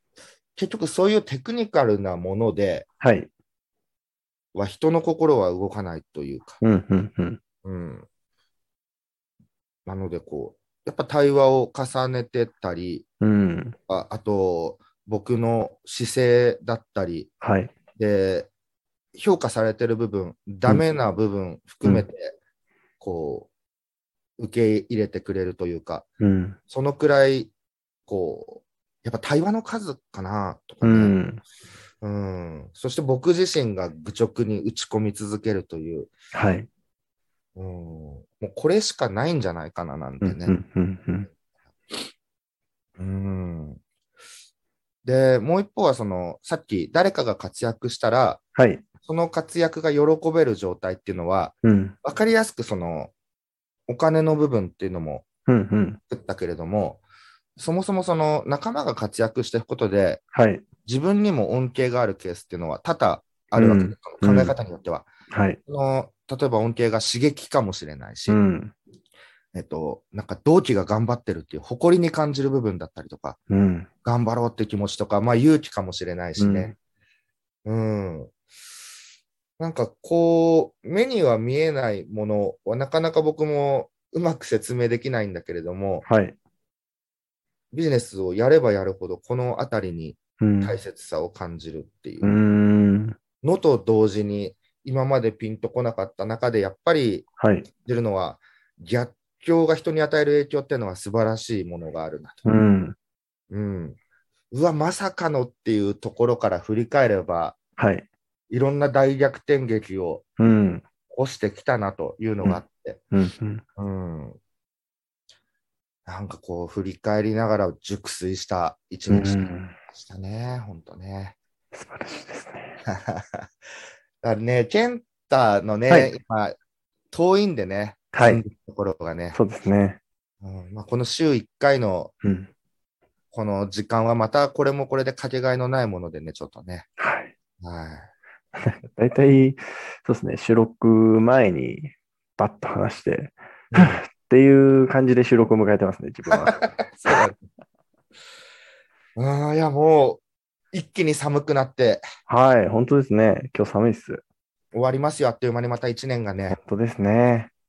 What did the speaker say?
結局そういうテクニカルなものではい。は人の心は動かないというか、うん。うん。うん。うん。なのでこう、やっぱ対話を重ねてったり、うん。ああと、僕の姿勢だったり、はい。で、評価されてる部分、ダメな部分含めて、こう、受け入れてくれるというか、うん。そのくらい、こう、やっぱ対話の数かな、とかうね、ん。うん。そして僕自身が愚直に打ち込み続けるという、はい。うん。もうこれしかないんじゃないかな、なんてうん。ね。うん。うん。うん。で、もう一方は、その、さっき誰かが活躍したら、はい。その活躍が喜べる状態っていうのは、うん。わかりやすくその、お金の部分っていうのもうん。うん。作ったけれども、そもそもその仲間が活躍していくことで、はい。自分にも恩恵があるケースっていうのは多々あるわけです、うん考え方によっては、はい。その。例えば恩恵が刺激かもしれないし、うん。えっと、なんか同期が頑張ってるっていう誇りに感じる部分だったりとか、うん。頑張ろうって気持ちとか、まあ勇気かもしれないしね。うん。なんかこう、目には見えないものはなかなか僕もうまく説明できないんだけれども、はい。ビジネスをやればやるほどこのあたりにうん。大切さを感じるっていうう。ん。のと同時に、今までピンとこなかった中で、やっぱりはい。出るのは、逆境が人に与える影響っていうのは素晴らしいものがあるなと。うん。うん。うわ、まさかのっていうところから振り返れば、はい。いろんな大逆転劇をうん。起こしてきたなというのがあって、うん。うん。うん。なんかこう、振り返りながら熟睡した一日でしたね、ほんとね。 素晴らしいですね。だからね、ケンタのね、はい今、遠いんでね、はい。ところがね、そうですね。うんまあ、この週1回のうん。この時間は、またこれもこれでかけがえのないものでね、ちょっとね。はい。 は大体、そうですね、収録前に、バッと話して、うふんっっていう感じで収録を迎えてますね、自分 は。そうだねうん、いや、もう、一気に寒くなって、はい、本当ですね。今日寒いっす。終わりますよ、あっという間にまた1年がね本。当ですね。